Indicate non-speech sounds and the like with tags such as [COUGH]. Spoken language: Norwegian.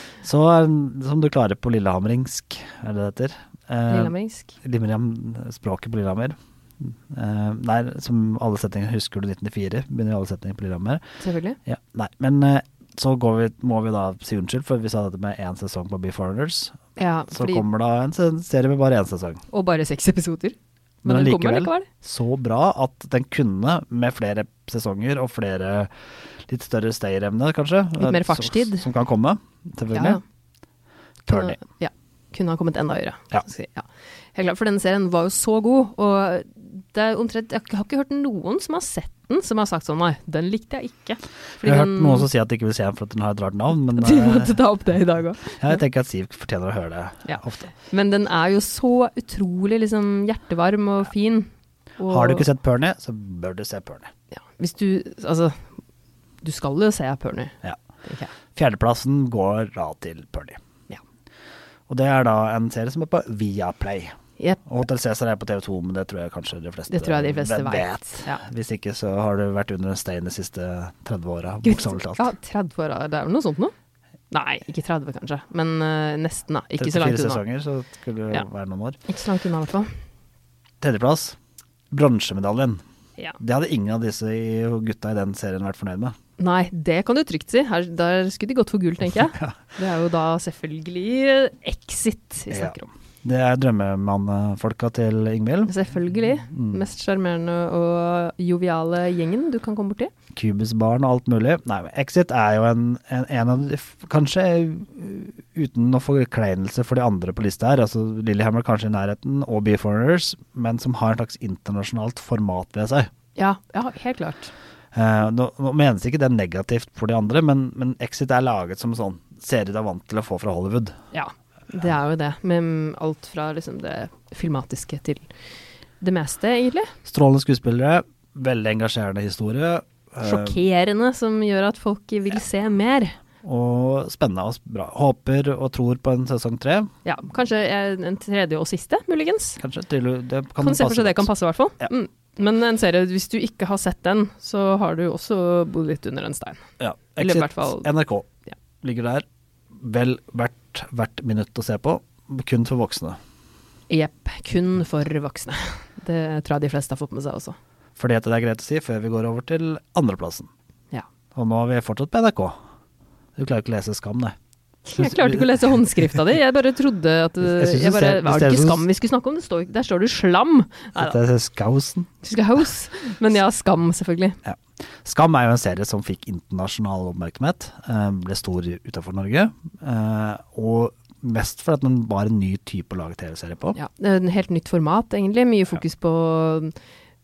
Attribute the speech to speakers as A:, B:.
A: Så eh, som du klarer på lillehamringsk, er det det heter. Eh,
B: Lillehammersk.
A: Limeriam, språket på Lillehammer. Eh, nei, som alle setninger husker du 1994, begynner jo alle setninger på Lillehammer.
B: Selvfølgelig.
A: Ja, nei, men eh, så går vi, må vi da si unnskyld, for vi sa dette med én sesong på Beforeigners.
B: Ja,
A: Så
B: fordi,
A: kommer da en se- serie med bare én sesong.
B: og bare seks episoder. Men, den kommer likevel.
A: så bra at den kunne, med flere sesonger og flere litt større stayerevne, kanskje.
B: Litt mer
A: eh, som-
B: fartstid.
A: Som kan komme,
B: Ja,
A: selvfølgelig.
B: kunne,
A: Turney.
B: ja, kunne ha kommet enda høyere.
A: Ja.
B: Så, ja. Helt klart, for denne serien var jo så god, og det er omtrent, jeg har ikke hørt noen som har sett den, som har sagt sånn nei, den likte jeg ikke. Fordi
A: Jeg har hørt
B: den- [LAUGHS]
A: noen som sier at de ikke vil se den for at den har et rart navn, men
B: Du
A: eh,
B: måtte ta opp det i dag òg.
A: jeg tenker at Siv fortjener å høre det
B: Ja.
A: ofte.
B: Men den er jo så utrolig liksom, hjertevarm og fin. Og,
A: Har du ikke sett Perny, så bør du se Perny.
B: ja, Hvis du Altså, du skal jo se Perny,
A: Ja.
B: tenker jeg.
A: Fjerdeplassen går da til Perny.
B: Ja.
A: Og det er da en serie som er på Viaplay.
B: Jep,
A: Og Hotel Cæsar er på TV2, men det tror jeg kanskje de fleste,
B: det tror jeg de fleste
A: vet.
B: vet. Ja.
A: Hvis ikke så har du vært under en stein de siste 30 åra,
B: Gud,
A: bokstavelig
B: Ja,
A: talt.
B: 30 år, det er vel noe sånt nå? Nei, ikke 30 kanskje, men eh, nesten da. Ikke så
A: 34
B: langt unna.
A: sesonger, så skulle det
B: Ja.
A: være noen år.
B: Ikke så langt unna i hvert fall.
A: Tredjeplass, bronsemedaljen.
B: Ja.
A: Det hadde ingen av disse i- gutta i den serien vært fornøyd med.
B: Nei, det kan du trygt si. Her, der skulle de gått for gull,
A: [LAUGHS]
B: tenker jeg. Det er jo da selvfølgelig eh, Exit vi
A: Ja.
B: snakker om.
A: Det er drømmemannfolka til Ingvild.
B: Selvfølgelig.
A: Mm.
B: Mest sjarmerende og joviale gjengen du kan komme borti.
A: Cubus-barn og alt mulig. Nei, men Exit er jo en, en, en av de f- Kanskje uh, uten å få forkleinelse for de andre på lista her, altså Lillehammer kanskje i nærheten, og Beforeigners, men som har en slags internasjonalt format ved seg.
B: Ja, ja helt klart.
A: Eh, nå, nå menes ikke det negativt for de andre, men, men Exit er laget som sånn serie du er vant til å få fra Hollywood.
B: Ja, det er jo det. Med alt fra liksom det filmatiske til det meste, egentlig.
A: Strålende skuespillere, veldig engasjerende historie. eh,
B: Sjokkerende, som gjør at folk vil se mer.
A: og spennende og bra. Håper og tror på en sesong tre.
B: Ja, kanskje en en tredje og siste, muligens.
A: Kanskje. Til, det kan
B: Kan, se for seg det
A: godt.
B: kan passe, i hvert fall.
A: Ja.
B: Mm. Men en serie, hvis du ikke har sett den, så har du også bodd litt under en stein.
A: Ja.
B: Eller i
A: Exit,
B: hvert fall-
A: NRK.
B: Ja.
A: ligger der. Vel verdt hvert minutt å se på. Kun for voksne.
B: Jepp. Kun for voksne. Det tror jeg de fleste har fått med seg også.
A: Fordi at det er greit å si før vi går over til andreplassen.
B: Ja.
A: Og nå er vi fortsatt på NRK. Du klarer ikke å lese Skam, nei.
B: Jeg klarte ikke å lese håndskrifta di. Jeg bare trodde at
A: Jeg synes
B: jeg
A: det
B: bare,
A: ser- det sånn
B: Var
A: ser
B: det
A: ut
B: ikke
A: som-
B: skam vi skulle snakke om? Det står, der står det slam! Nei da.
A: Dette er Skausen.
B: Husker jeg House. Men ja, skam, selvfølgelig.
A: Skam er jo en serie som fikk internasjonal oppmerksomhet. eh, Ble stor utenfor Norge. eh, Og mest fordi at den var en ny type å lage TV-serie på.
B: Ja, det er en helt nytt format, egentlig. Mye fokus på mm,